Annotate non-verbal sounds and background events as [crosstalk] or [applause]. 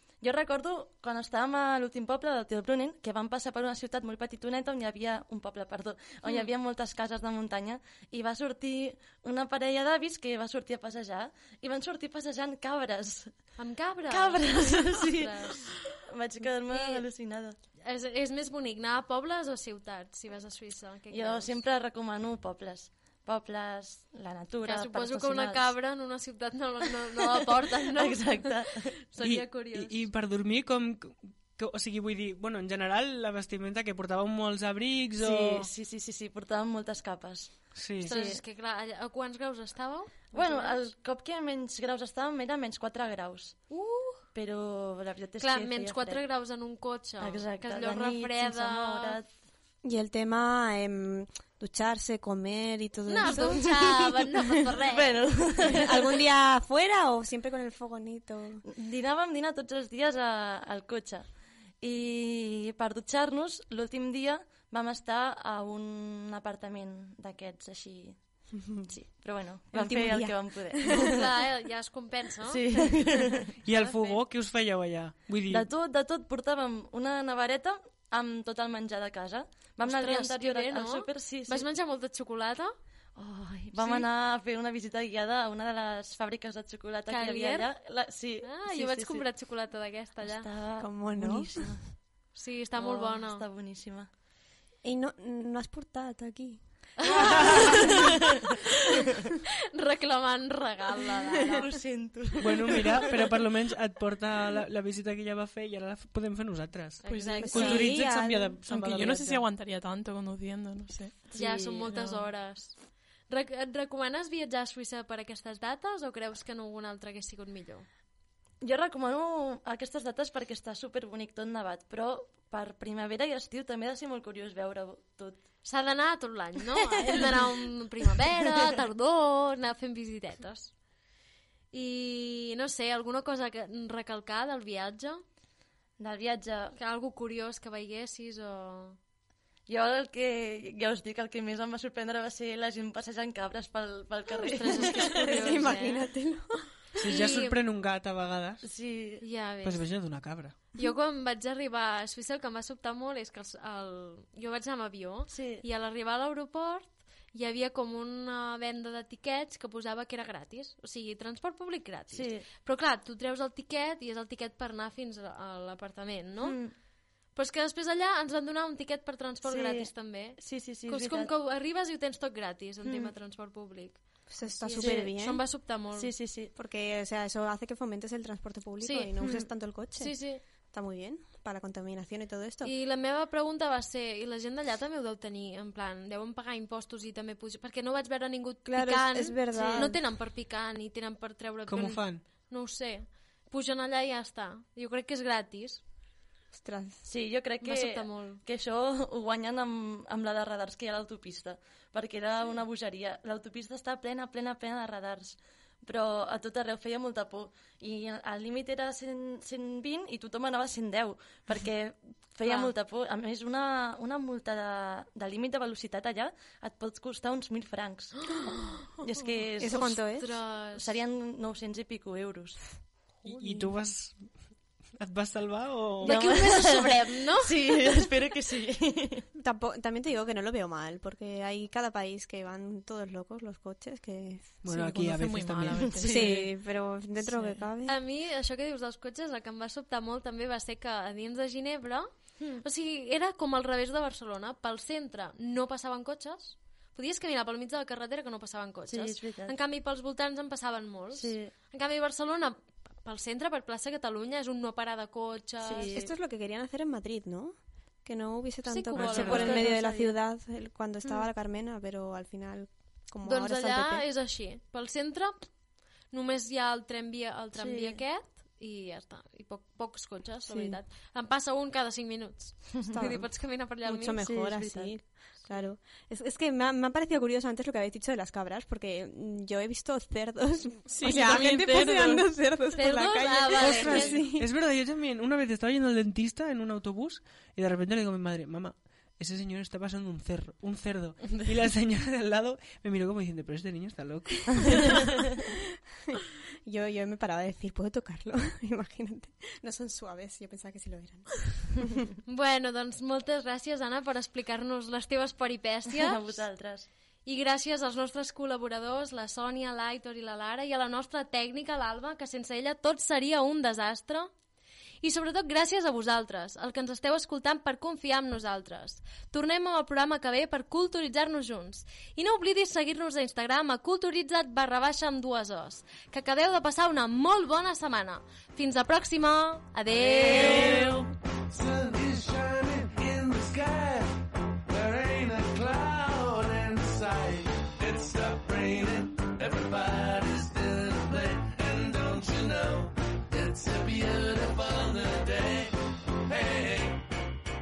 jo recordo quan estàvem a l'últim poble del Tilbrunnen que vam passar per una ciutat molt petitoneta on hi havia un poble, perdó, on hi Mm. havia moltes cases de muntanya i va sortir una parella d'avis que va sortir a passejar i van sortir passejant cabres. Amb cabres? Cabres, sí. Ostres. Vaig quedar-me Sí. al·lucinada. És, és més bonic anar a pobles o ciutats, si vas a Suïssa? Què Jo creus? sempre recomano pobles. Pobles, la natura... Que suposo que una cabra en una ciutat no, no, no la porten, no? [laughs] Exacte. Seria I, curiós. I, I per dormir, com... Que, o sigui, vull dir, bueno, en general, la vestimenta que portàveu molts abrics o... Sí, sí, sí, sí, sí, portàvem moltes capes. Sí. Ostres, és que clar, allà, a quants graus estàveu? Bueno, el menys? cop que menys graus estàvem era menys 4 graus. Uh! Però la veritat és Clar, que menys feia 4 fred. graus en un cotxe. Exacte, que allò de nit, refreda... Y el tema em, ducharse, comer y todo No, eso. dutxaven, no. [laughs] Bueno. ¿Algún día afuera o siempre con el fogonito? Dinàvem dinar tots els dies a, al cotxe. I per dutxar-nos, l'últim dia vam estar a un apartament d'aquests així... Sí, però bueno, vam fer el dia. que vam poder. [laughs] Clar, eh, ja es compensa, no? Sí. [laughs] I el fogó, què us fèieu allà? Vull dir, De tot, de tot, portàvem una nevareta amb tot el menjar de casa. Vam anar el Ostres, anterior bé, al no? súper, sí, sí. Vas menjar molta xocolata? Ai, vam Sí? anar a fer una visita guiada a una de les fàbriques de xocolata que hi havia Calier? allà. La, sí, Ah, sí, jo vaig sí, comprar xocolata d'aquesta allà. Està ¿Cómo no? boníssima. Sí, està molt Oh, bona. Està boníssima. Y no, no has portat aquí. [laughs] Reclamant regal la Dara. Ho sento. Bueno, mira, però per lo menys et porta la, la visita que ella va fer i ara la podem fer nosaltres. Pues Exacte. Culturitza't Sí, va de, Aunque yo no sé si aguantaría tanto conduciendo, no sé. Ja Sí, són moltes no. hores. Rec et recomanes viatjar a Suïssa per aquestes dates o creus que en algun altre hagués sigut millor? Jo recomano aquestes dates perquè està super bonic tot nevat, però per primavera i estiu també ha de ser molt curiós veure tot. S'ha d'anar tot l'any, no? [laughs] Hem d'anar en primavera, tardor, anar fent visitetes. I, no sé, alguna cosa que recalcar del viatge? Del viatge... Que algo curiós que veiessis o... Jo el que, ja us dic, el que més em va sorprendre va ser la gent passejant cabres pel, pel carrer. Ostres, és que és curiós, [laughs] eh? Imagínatelo. Si ja sorprèn un gat a vegades, Sí. Ja ves. pues imagina't una cabra. Jo quan vaig arribar a Suïssa el que em va sobtar molt és que el, el... jo vaig anar amb avió Sí. i a l'arribar a l'aeroport hi havia com una venda de tiquets que posava que era gratis, o sigui, transport públic gratis. Sí. Però clar, tu treus el tiquet i és el tiquet per anar fins a a l'apartament, no? Mm. Però és que després allà ens van donar un tiquet per transport Sí. gratis també. Sí, sí, sí, Com, és com veritat. que arribes i ho tens tot gratis en Mm. tema de transport públic. Pues está Sí, súper sí, bien. Em va molt. Sí, sí, sí. Porque, o sea, eso hace que fomentes el transporte público Sí. y no uses Mm. tanto el coche. Sí, sí. Está muy bien para la contaminación y todo esto. I la meva pregunta va ser, i la gent d'allà també ho deu tenir, en plan, deuen pagar impostos i també pujar, perquè no vaig veure ningú Claro, picant. es- es verdad. No tenen per picar ni tenen per treure... Com ho fan? No ho sé. Pugen allà i ja està. Jo crec que és gratis. Ostras. Sí, jo crec que, molt. que això ho guanyen amb, amb la de radars que hi ha a l'autopista, perquè era una bogeria. L'autopista està plena, plena, plena de radars, però a tot arreu feia molta por. I el límit era 100, 120 i tothom anava a 110, perquè [laughs] feia Clar. molta por. A més, una, una multa de, de límit de velocitat allà et pot costar uns 1.000 francs. I és que... [gasps] És, ¿Eso cuánto es? Ostres. Serien 900 i pico euros. I, I tu vas... Et vas salvar o...? D'aquí un mes ho sabrem, no? [laughs] Sí, espero que sí. Tampo- también te digo que no lo veo mal, porque hay cada país que van todos locos los coches, que... Bueno, Sí, aquí a conduce muy veces mal, a también. veces. Sí, pero dentro Sí. que cabe... A mi, això que dius dels cotxes, el que em va sobtar molt també va ser que a dins de Ginebra, o sigui, era com al revés de Barcelona. Pel centre no passaven cotxes, podies caminar pel mig de la carretera que no passaven Sí, cotxes. és veritat. en canvi, pels voltants en passaven molts. Sí. En canvi, a Barcelona, pel centre, per plaça Catalunya, és un no parar de cotxes. Sí. Esto es lo que querían hacer en Madrid, ¿no? Que no hubiese Sí, tanto que coche por el medio de la ciudad cuando estaba Mm. la Carmena, pero al final, como Doncs ahora allà el PP... és així. Pel centre només hi ha el tramvia, el tramvia Sí. aquest i ja està. I poc, pocs cotxes, la Sí. veritat. Em passa un cada 5 minuts. Está [laughs] Vull dir, pots caminar per allà al mucho mig. mejor Sí, así. Claro. Es, es que me ha, me ha parecido curioso antes lo que habéis dicho de las cabras, porque mm, yo he visto cerdos. [laughs] Sí, o sea, también gente cerdos. paseando cerdos, por la calle. Ah, vale. Ostras, Sí. es verdad, yo también. Una vez estaba yendo al dentista en un autobús y de repente le digo a mi madre, mamá, ese señor está pasando un cerro, un cerdo. [laughs] Y la señora de al lado me miró como diciendo, pero este niño está loco. [laughs] yo, yo me paraba de decir, ¿puedo tocarlo? [laughs] Imagínate. No son suaves, yo pensaba que sí lo eran. Bueno, doncs moltes gràcies, Anna, per explicar-nos les teves peripècies. A vosaltres. I gràcies als nostres col·laboradors, la Sònia, l'Aitor i la Lara, i a la nostra tècnica, l'Alba, que sense ella tot seria un desastre. I sobretot gràcies a vosaltres, el que ens esteu escoltant per confiar en nosaltres. Tornem al programa que ve per culturitzar-nos junts. I no oblidis seguir-nos a Instagram a culturitza't barra baixa amb dues os. Que acabeu de passar una molt bona setmana. Fins la pròxima. Adeu! Sun